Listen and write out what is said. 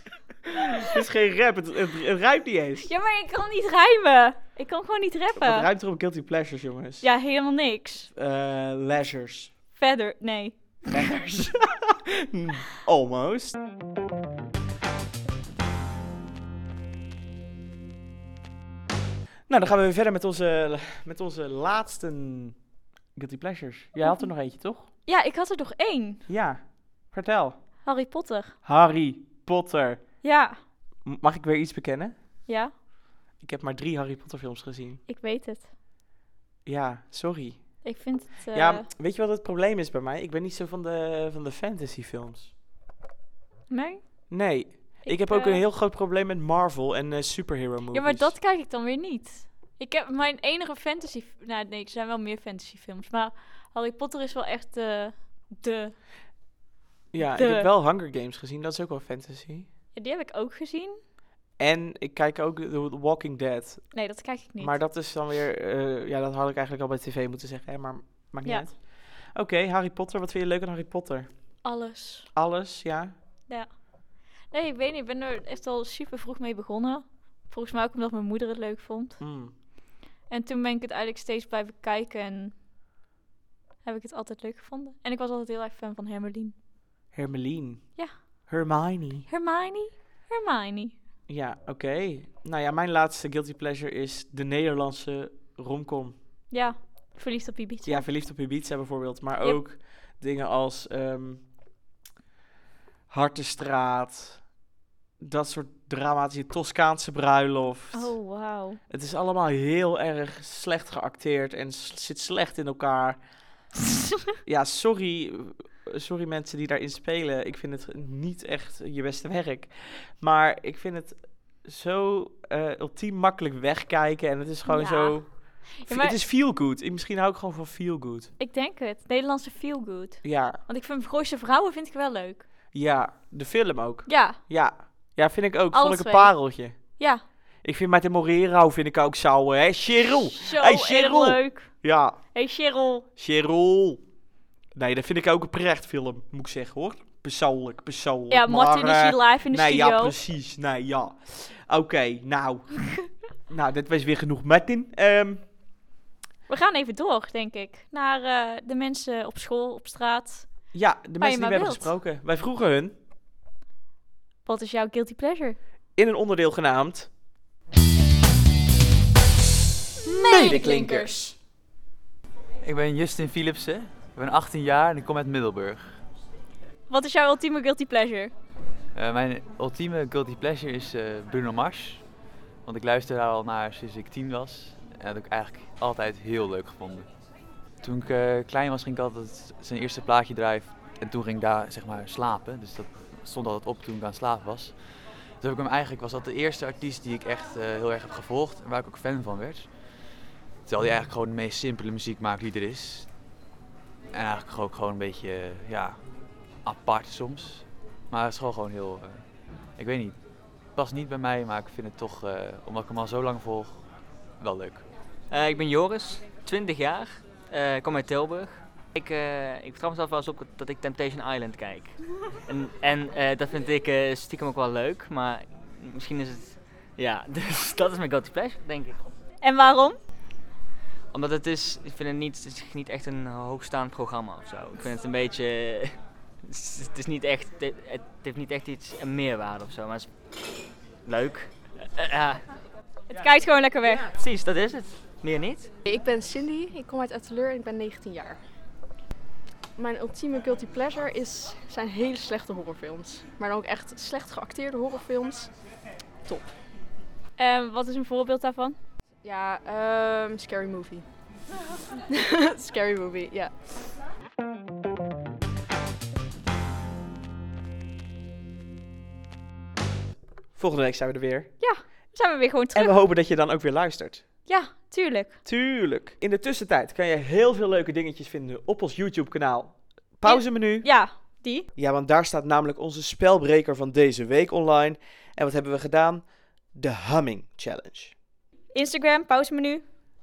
Het is geen rap, het, het, het rijmt niet eens. Ja, maar ik kan niet rijmen. Ik kan gewoon niet Het rappen. ruimt erop guilty pleasures, jongens. Ja, helemaal niks. Eh, leisures. Verder, nee. Leisures. Almost. Nou, dan gaan we weer verder met onze, met onze laatste guilty pleasures. Jij had er nog eentje, toch? Ja, ik had er nog één. Ja. Vertel. Harry Potter. Harry Potter. Ja. M- Mag ik weer iets bekennen? Ja, Ik heb maar drie Harry Potter films gezien. ik weet het. Ja, sorry. Ik vind het... eh, Ja, weet je wat het probleem is bij mij? Ik ben niet zo van de, van de fantasyfilms. Nee? Nee. Ik, heb ook eh, een heel groot probleem met Marvel en eh superhero movies. Ja, maar dat kijk ik dan weer niet. Ik heb mijn enige fantasy... Nou, nee, er zijn wel meer fantasyfilms. Maar Harry Potter is wel echt de... de... Ja, de- ik heb wel Hunger Games gezien. Dat is ook wel fantasy. Ja, die heb ik ook gezien. En... En ik kijk ook The The Walking Dead. Nee, dat kijk ik niet. Maar dat is dan weer... eh, ja, dat had ik eigenlijk al bij tv moeten zeggen. Hè, maar maakt niet Ja. uit. Oké, Harry Potter. Wat vind je leuk aan Harry Potter? Alles. Alles, ja. Nee, ik weet niet. Ik ben er echt al super vroeg mee begonnen. Volgens mij ook omdat mijn moeder het leuk vond. Mm. En toen ben ik het eigenlijk steeds blijven kijken en... Heb ik het altijd leuk gevonden. En ik was altijd heel erg fan van Hermeline. Hermeline. Ja. Hermione. Hermione? Hermione. Ja, oké. Nou ja, mijn laatste guilty pleasure is de Nederlandse romcom. Ja, verliefd op Ibiza. Ja, Verliefd op Ibiza bijvoorbeeld. Maar Yep. ook dingen als ehm Hartenstraat. Dat soort dramatische Toscaanse bruiloft. Oh, wauw. Het is allemaal heel erg slecht geacteerd en s- zit slecht in elkaar. ja, sorry. eh, Sorry mensen die daarin spelen. Ik vind het niet echt je beste werk. Maar ik vind het zo eh, ultiem makkelijk wegkijken. En het is gewoon Ja. zo... maar- Het is feel good. Ik- Misschien hou ik gewoon van feel good. Ik denk het. Nederlandse feel good. Ja, Want ik vind Gooise Vrouwen vind ik wel leuk. ja. De film ook. Ja, Ja, ja vind ik ook. Alle Vond ik een twee. pareltje. ja. Ik vind Martin Morero vind ik ook zo... Hé, Cheryl! Zo Hey, erg Cheryl. leuk. Ja, Hey Cheryl. Cheryl. Nee, dat vind ik ook een precht film, moet ik zeggen hoor. Persoonlijk, persoonlijk. Ja, Martin Maar, is eh, hier live in de nee, studio. ja, precies. Nee, ja. Oké, nou. nou, dat was weer genoeg Martin. Ehm, We gaan even door, denk ik. Naar eh, de mensen op school, op straat. ja, de maar mensen die we hebben wilt. gesproken. Wij vroegen hun, Wat is jouw guilty pleasure? in een onderdeel genaamd... Medeklinkers. Ik ben Justin Philipsen, ik ben 18 jaar en ik kom uit Middelburg. Wat is jouw ultieme guilty pleasure? Eh, mijn ultieme guilty pleasure is eh, Bruno Mars. Want ik luister daar al naar sinds ik 10 was. En dat heb ik eigenlijk altijd heel leuk gevonden. Toen ik eh, klein was ging ik altijd zijn eerste plaatje draaien. En toen ging ik daar zeg maar slapen. Dus dat stond altijd op toen ik aan het slapen was. Dus heb ik hem eigenlijk, was dat de eerste artiest die ik echt eh, heel erg heb gevolgd. En waar ik ook fan van werd. Terwijl hij eigenlijk gewoon de meest simpele muziek maakt die er is. En eigenlijk ook gewoon een beetje eh, ja, apart soms. Maar het is gewoon, gewoon heel. eh, ik weet niet. Het past niet bij mij, maar ik vind het toch, eh, omdat ik hem al zo lang volg, wel leuk. Eh, ik ben Joris, 20 jaar, eh, ik kom uit Tilburg. Ik, eh ik betrap mezelf wel eens op dat ik Temptation Island kijk. En, en eh, dat vind ik eh, stiekem ook wel leuk, maar misschien is het... Ja, dus dat is mijn guilty pleasure, denk ik. En waarom? Omdat het is, ik vind het niet, het is niet echt een hoogstaand programma of zo. Ik vind het een beetje... Het is- het is niet echt, het, het heeft niet echt iets, een meerwaarde of zo, maar het is leuk. Eh, eh, ja, Het kijkt gewoon lekker weg. precies, dat is het. Meer niet. Ik ben Cindy, ik kom uit Etteleur en ik ben 19 jaar. Mijn ultieme guilty pleasure is, zijn hele slechte horrorfilms. Maar dan ook echt slecht geacteerde horrorfilms. En Ehm, wat is een voorbeeld daarvan? Ja, ehm, scary movie. scary movie, ja. Volgende week zijn we er weer. Dan zijn we weer gewoon En terug. we hopen dat je dan ook weer luistert. Ja, tuurlijk. Tuurlijk. In de tussentijd kan je heel veel leuke dingetjes vinden op ons YouTube kanaal. Pauzemenu. Ja, die. Ja, want daar staat namelijk onze spelbreker van deze week online. En wat hebben we gedaan? De Humming Challenge. Instagram, pauzemenu.